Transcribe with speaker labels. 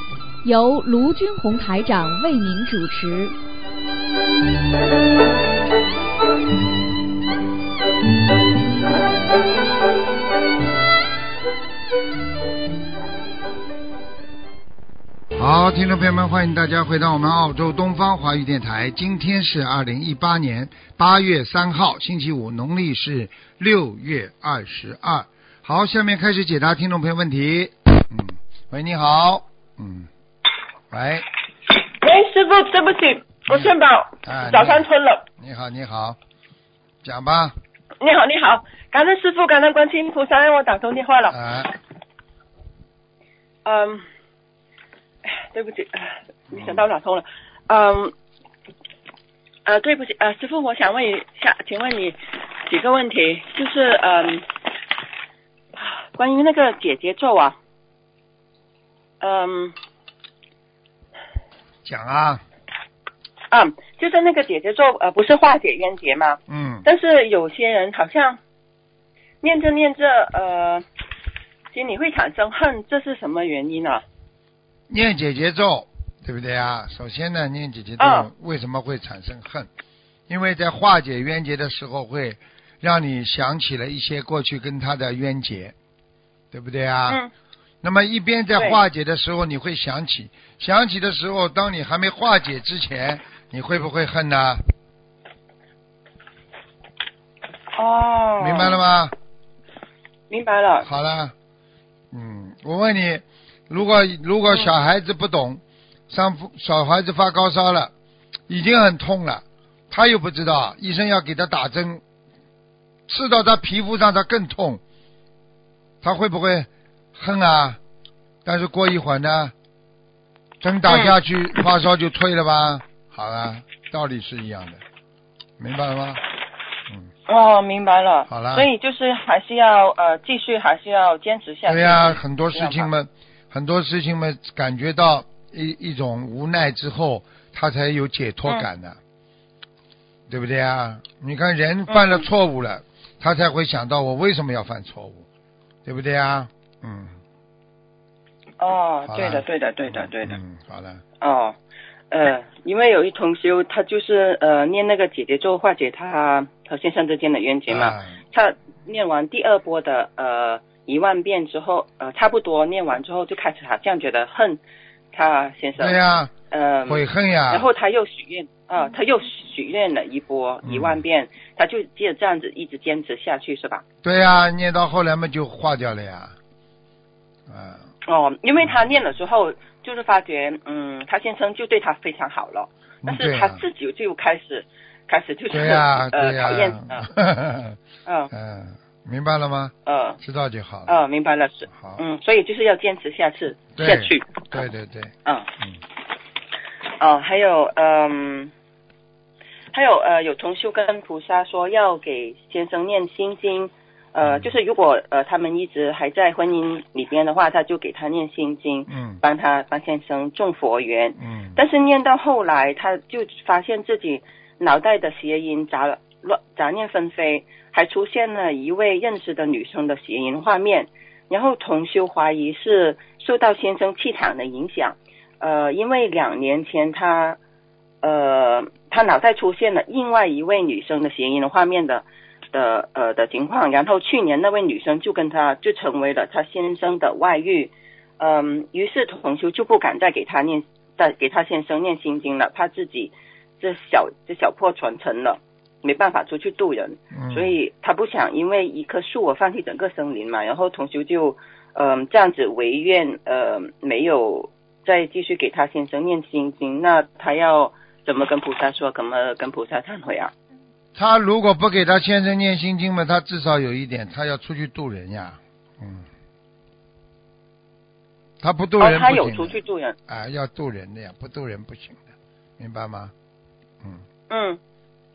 Speaker 1: 由卢军红台长为您主持。
Speaker 2: 好，听众朋友们，欢迎大家回到我们澳洲东方华语电台。今天是二零一八年八月三号，星期五，农历是六月二十二。好，下面开始解答听众朋友问题。嗯，喂，你好，嗯，喂，
Speaker 3: 喂，哎师傅，对不起，我肾宝
Speaker 2: 哎
Speaker 3: 早上吞了。
Speaker 2: 你好，你好，讲吧，
Speaker 3: 你好，你好，感恩师傅，感恩观世音菩萨让我打通电话了。
Speaker 2: 啊，
Speaker 3: 嗯，哎对不起，哎没想到打通了。嗯，呃，对不起，呃，师傅，我想问一下，请问你几个问题，就是嗯，关于那个姐姐咒啊，嗯
Speaker 2: 讲啊，
Speaker 3: 啊，就是那个姐姐咒，呃，不是化解冤结吗？
Speaker 2: 嗯，
Speaker 3: 但是有些人好像念着念着，呃，心里会产生恨，这是什么原因呢、啊
Speaker 2: 念姐姐咒，对不对啊？首先呢，念姐姐咒
Speaker 3: 嗯
Speaker 2: 为什么会产生恨？因为在化解冤结的时候，会让你想起了一些过去跟他的冤结，对不对啊？
Speaker 3: 嗯
Speaker 2: 那么一边在
Speaker 3: 对
Speaker 2: 化解的时候，你会想起，想起的时候，当你还没化解之前，你会不会恨呢？
Speaker 3: 哦，
Speaker 2: 明白了？吗？
Speaker 3: 明白了。
Speaker 2: 好了，嗯，我问你，如果如果小孩子不懂，上父小孩子发高烧了，已经很痛了，他又不知道，医生要给他打针，刺到他皮肤上，他更痛，他会不会恨啊？但是过一会儿呢，针打下去，发烧就退了吧？好了，道理是一样的，明白了吗？嗯。
Speaker 3: 哦，明白了。
Speaker 2: 好了
Speaker 3: 所以就是还是要呃继续，还是要坚持下去。
Speaker 2: 对呀、很多事情
Speaker 3: 嘛。
Speaker 2: 嘛，很多事情嘛，感觉到一一种无奈之后，他才有解脱感
Speaker 3: 嗯
Speaker 2: 的、对不对啊？你看人犯了错误
Speaker 3: 嗯
Speaker 2: 了，他才会想到我为什么要犯错误，对不对啊？嗯，
Speaker 3: 哦
Speaker 2: 好，
Speaker 3: 对
Speaker 2: 了
Speaker 3: 的，对的，对的，对的。
Speaker 2: 嗯，好了，
Speaker 3: 哦，呃，因为有一同修，他就是呃念那个姐姐咒化解他和先生之间的冤结嘛。
Speaker 2: 啊
Speaker 3: 他念完第二波的呃一万遍之后，呃，差不多念完之后就开始好像觉得恨他先生，
Speaker 2: 对呀、
Speaker 3: 嗯、
Speaker 2: 悔恨啊呀、
Speaker 3: 然后他又许愿啊、他又许愿了一波
Speaker 2: 嗯
Speaker 3: 一万遍，他就接着这样子一直坚持下去，是吧？
Speaker 2: 对呀、念到后来嘛就化掉了呀，啊，
Speaker 3: 哦，因为他念了之后，就是发觉，嗯，他先生就对他非常好了，但
Speaker 2: 嗯
Speaker 3: 是
Speaker 2: 对
Speaker 3: 他
Speaker 2: 呀、
Speaker 3: 自己就开始开始就是、
Speaker 2: 对呀、
Speaker 3: 呃
Speaker 2: 对啊
Speaker 3: 讨厌，
Speaker 2: 呀、
Speaker 3: 嗯、
Speaker 2: 嗯、明白了吗？
Speaker 3: 嗯
Speaker 2: 知道就好了。
Speaker 3: 嗯嗯，明白了，是，
Speaker 2: 好，
Speaker 3: 嗯，所以就是要坚持下去
Speaker 2: 对
Speaker 3: 下去，
Speaker 2: 对对对，
Speaker 3: 嗯。
Speaker 2: 嗯，
Speaker 3: 哦，还有嗯，还有呃，有同修跟菩萨说要给先生念心经，呃，就是如果呃他们一直还在婚姻里边的话，他就给他念心经，
Speaker 2: 嗯
Speaker 3: 帮他帮先生种佛缘。
Speaker 2: 嗯，
Speaker 3: 但是念到后来，他就发现自己脑袋的谐音杂了乱杂念纷飞，还出现了一位认识的女生的谐音画面。然后同修怀疑是受到先生气场的影响，呃，因为两年前他呃他脑袋出现了另外一位女生的谐音的画面的的呃的情况，然后去年那位女生就跟他就成为了他先生的外遇，嗯、于是同修就不敢再给他念再给他先生念心经了，怕自己这小这小破船沉了，没办法出去渡人，
Speaker 2: 嗯
Speaker 3: 所以他不想因为一棵树而放弃整个森林嘛。然后同修就嗯、这样子违愿，呃没有再继续给他先生念心经，那他要怎么跟菩萨说？怎么跟菩萨忏悔啊？
Speaker 2: 他如果不给他先生念心经嘛，他至少有一点，他要出去渡人呀，嗯，他不渡
Speaker 3: 哦
Speaker 2: 人，不
Speaker 3: 他
Speaker 2: 行的，
Speaker 3: 有出去渡人，
Speaker 2: 啊，要渡人的呀，不渡人不行的，明白吗？嗯，
Speaker 3: 嗯，